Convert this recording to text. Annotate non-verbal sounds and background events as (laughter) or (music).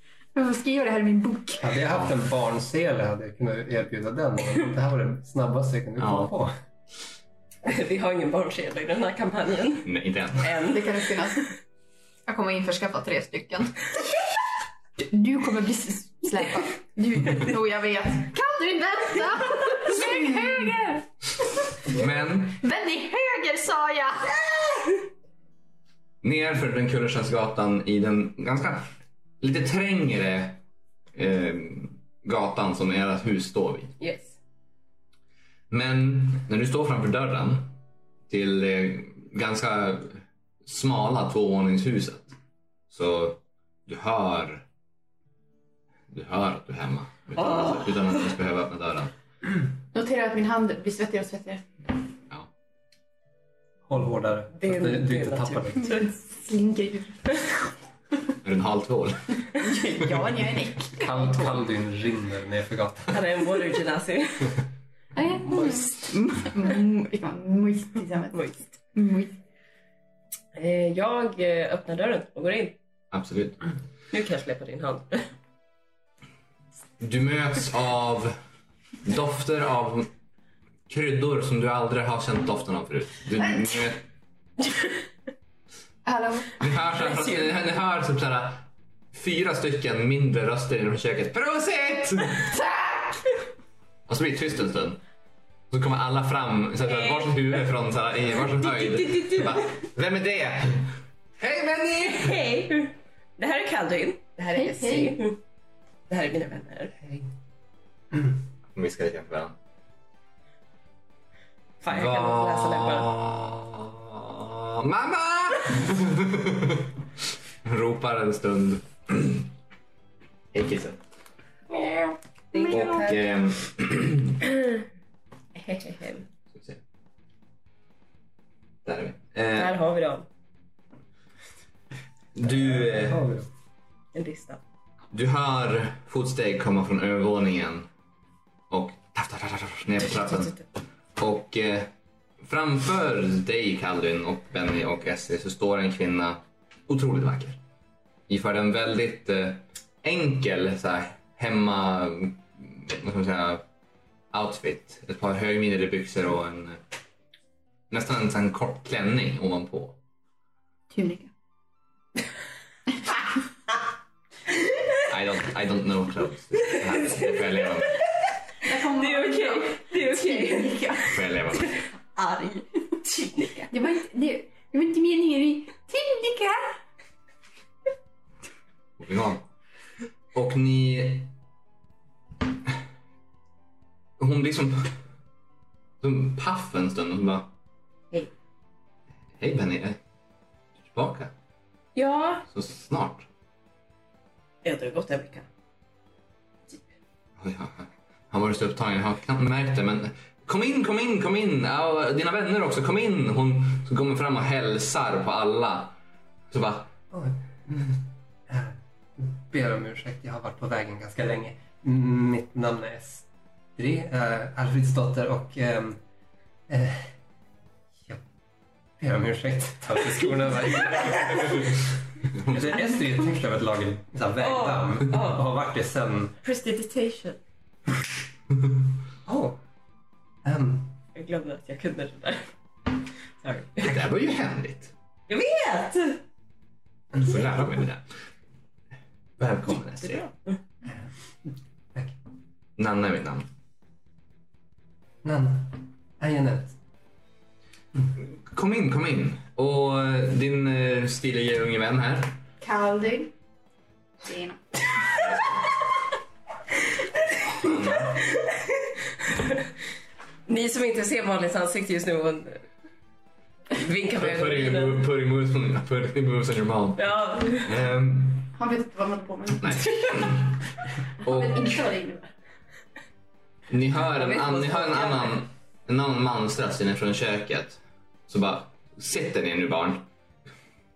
Jag får skriva det här i min bok. Hade jag haft en barnsele hade jag kunnat erbjuda den. men Det här var det snabbaste jag kunde Ja. komma på. (laughs) Vi har ingen barnsedel i den här kampanjen. Nej, inte än. Än. Det kan det finnas. Jag kommer införskaffa tre stycken. Du kommer bli s- släpad. Du, Jo, jag vet. Kan du inte vänta? Sväng höger! Men Benny, höger sa jag! nerför den Kullerstensgatan i den ganska lite trängre eh, gatan som ert hus står vid. Yes. Men när du står framför dörren till det ganska smala tvåvåningshuset så du hör du hör att du är hemma utan, att, utan att ens behöva öppna dörren. Notera att min hand blir svettigare och svettigare. Ja. Håll hårdare. Det är- typ. så det att du, du är inte tappar naturligt. det. Slinker ut. Är du en halv tvål? Ja, ni är en äck. Kal, Kalvin rinner nerför gatan. Han är en water genasi. Moist. Vi kan vara moist tillsammans. Moist. Moist. Eh, Jag eh, öppnar dörren och går in. Absolut. Nu kan jag släppa din hand. Du möts av dofter av kryddor som du aldrig har känt doften av förut. Du, ni, vet- Hallå? ni hör, så här, ni, ni hör typ så här, fyra stycken mindre röster inom köket. Prosit! Och så blir det tyst en stund. Så kommer alla fram, så här, varsitt huvud från så här, i varsin höjd. Så Bara, Vem är det? Hej Benny! Hej! Det här är Kaldun. Det här är Hej, Essie. Det här är mina vänner. De viskar lite grann för varandra. Fan, jag kan inte läsa läpparna. Va- Mamma! (laughs) Ropar en stund. (clears throat) Hej kissen. Och... ehm, Hehehe. ska vi se. Där är vi. Här Eh, har vi dem. du, eh, Har vi det? En lista. du hör fotsteg komma från övervåningen. Och taff, taff, taff, taff, taff, ner på trappan. Och eh, framför dig, Kallun, och Benny och Essie så står en kvinna otroligt vacker. Iförd en väldigt eh, enkel så här, hemma... Vad ska man säga? Outfit. Ett par högmidjade byxor och en eh, nästan en sån här kort klänning ovanpå. Tunika. I don't, I don't know clothes. Det här- det får jag leva med. Där kommer Det är okej. Det är okej. Tunika. Det får jag leva med. Arg. Tydliga. Det var inte, det, det var inte meningen. Vi- Tunika! Ja. Och ni... Hon blir som... som paff en stund och så bara... Hej. Hej Benny. Är du tillbaka Ja. så snart? Det har gått en vecka. Oj, ja, ja. Han var så upptagen. Jag har märkt det men... Kom in, kom in, kom in! Ja, och dina vänner också, kom in! Hon så kommer fram och hälsar på alla. Så bara... Oj. Mm. Äh, Ber om ursäkt, jag har varit på vägen ganska länge. Mm, Mitt namn är Estrid äh, Alfredsdotter och... ehm, eh, jag ber om ursäkt. Ta av sig skorna. va? Det- Estrid är ett först av ett lager så här vägdamm Ja, och ja. har varit det sen... Prestidigitation. Åh! Ehm, Jag glömde att jag kunde det där. Sorry. Det där var ju händigt. Jag vet! Du får lära mig det där. Välkommen Estrid. tack. Nanna är mitt namn. Nanna. Hej Jeanette. Kom in, kom in. Och eh, din eh, er stilige unge vän här. Kaldig. Tjena. Ni som inte ser Malins ansikte just nu, hon vinkar med Putting ögonen. move- putting moves on- putting moves on your mom. Ja. Ehm, Han vet inte vad man håller på med. nej. Jag Och vet inte vad det innebär. ni hör Jag en, vet an, vad ni som hör en händer. annan, en annan mans röst inifrån köket. Så bara, sätt er ner nu barn.